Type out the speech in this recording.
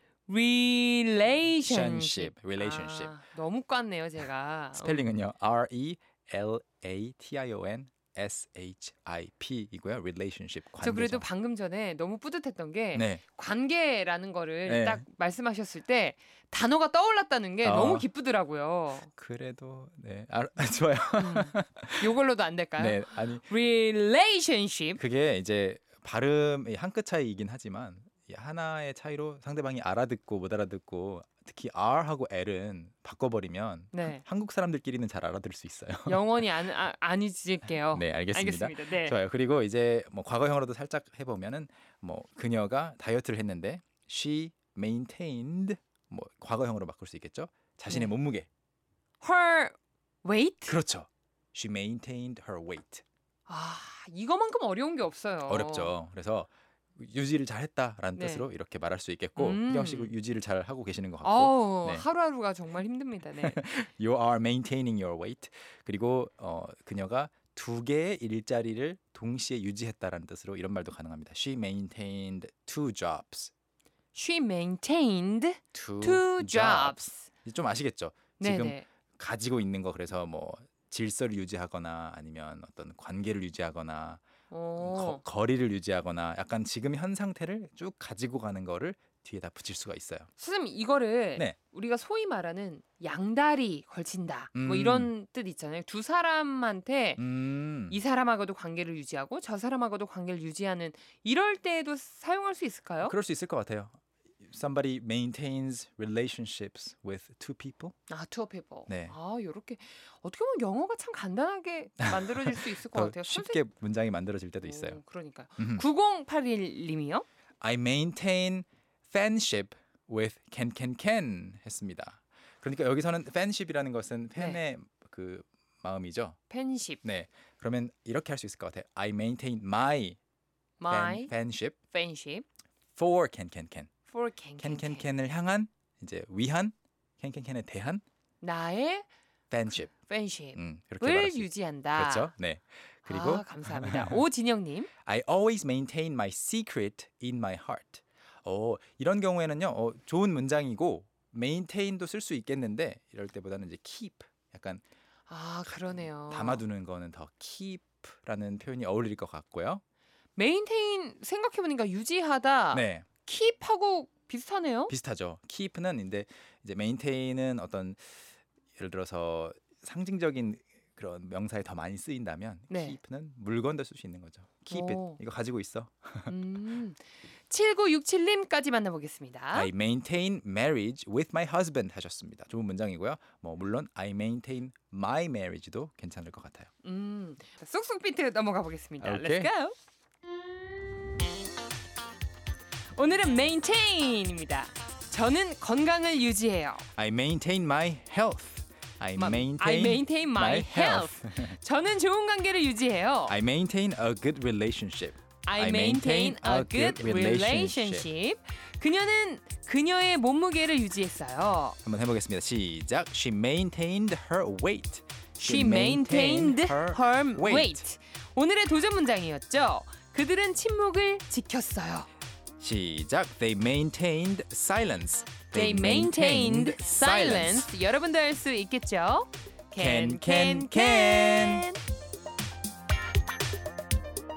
relationship, relationship 아, 너무 깠네요 제가. 스펠링은요 R E L A T I O N S H I P 이고요 relationship 관계 저 그래도 방금 전에 너무 뿌듯했던 게 네 관계라는 거를 네. 딱 말씀하셨을 때 단어가 떠올랐다는 게 어. 너무 기쁘더라고요. 그래도 네 아, 좋아요 이걸로도 안 될까요? 네 아니 relationship. 그게 이제 발음이 한 끗 차이이긴 하지만 이 하나의 차이로 상대방이 알아듣고 못 알아듣고 특히 R하고 L은 바꿔버리면 네. 한국 사람들끼리는 잘 알아들을 수 있어요. 영원히 안, 아, 안 잊을게요. 네, 알겠습니다. 알겠습니다. 네. 좋아요. 그리고 이제 뭐 과거형으로도 살짝 해보면은 뭐 그녀가 다이어트를 했는데 she maintained 뭐 과거형으로 바꿀 수 있겠죠. 자신의 네. 몸무게. her weight. 그렇죠. she maintained her weight. 아, 이거만큼 어려운 게 없어요. 어렵죠. 그래서 유지를 잘했다라는 네. 뜻으로 이렇게 말할 수 있겠고 음. 어. 희경 씨 유지를 잘 하고 계시는 것 같고 아우, 네. 하루하루가 정말 힘듭니다. 네. You are maintaining your weight. 그리고 어, 그녀가 두 개의 일자리를 동시에 유지했다라는 뜻으로 이런 말도 가능합니다. She maintained two jobs. She maintained Two, two jobs. 좀 아시겠죠? 지금 네네. 가지고 있는 거 그래서 뭐 질서를 유지하거나 아니면 어떤 관계를 유지하거나 오. 거, 거리를 유지하거나 약간 지금 현 상태를 쭉 가지고 가는 거를 뒤에다 붙일 수가 있어요. 선생님 이거를 네. 우리가 소위 말하는 양다리 걸친다 음. 뭐 이런 뜻 있잖아요. 두 사람한테 음. 이 사람하고도 관계를 유지하고 저 사람하고도 관계를 유지하는 이럴 때에도 사용할 수 있을까요? 그럴 수 있을 것 같아요. Somebody maintains relationships with two people. 아 투어 페이퍼. 네. 아 요렇게 어떻게 보면 영어가 참 간단하게 만들어질 수 있을 것더 같아요. 쉽게 문장이 만들어질 때도 오, 있어요. 그러니까 음흠. 9081님이요. I maintain fanship with can can can 했습니다. 그러니까 여기서는 fanship이라는 것은 네. 팬의 그 마음이죠. 팬십, 네. 그러면 이렇게 할 수 있을 것 같아요. I maintain my, my Fan, fanship friendship for can can can. for can can can can. can을 향한 이제 위한 can can can에 대한 나의 fanship. friendship을 음, 그렇게 말할 수 있- 유지한다. 그렇죠. 네. 그리고 아, 감사합니다. 오진영님. I always maintain my secret in my heart. 어, 이런 경우에는요, 어, 좋은 문장이고 maintain도 쓸 수 있겠는데 이럴 때보다는 이제 keep 약간 아 그러네요. 담아두는 거는 더 keep라는 표현이 어울릴 것 같고요. 메인테인 생각해보니까 유지하다 네, 킵하고 비슷하네요. 비슷하죠. keep는 근데 이제 maintain은 어떤 예를 들어서 상징적인 그런 명사에 더 많이 쓰인다면 네. keep는 물건도 쓸 수 있는 거죠. keep it. 오. 이거 가지고 있어. 음. 7967님까지 만나보겠습니다. I maintain marriage with my husband 하셨습니다. 좋은 문장이고요. 뭐 물론 I maintain my marriage도 괜찮을 것 같아요. 음. 자, 쑥쑥 비트 넘어가 보겠습니다. 아, 오케이. Let's go. 오늘은 maintain입니다. 저는 건강을 유지해요. I maintain my health. I 마- maintain, I maintain my, my health. 저는 좋은 관계를 유지해요. I maintain a good relationship. I maintain a good relationship. 그녀는 그녀의 몸무게를 유지했어요. 한번 해보겠습니다. 시작. She maintained her weight. She maintained her weight. 오늘의 도전 문장이었죠. 그들은 침묵을 지켰어요. 시작. They maintained silence. They maintained silence. 여러분도 할 수 있겠죠? Can, can, can.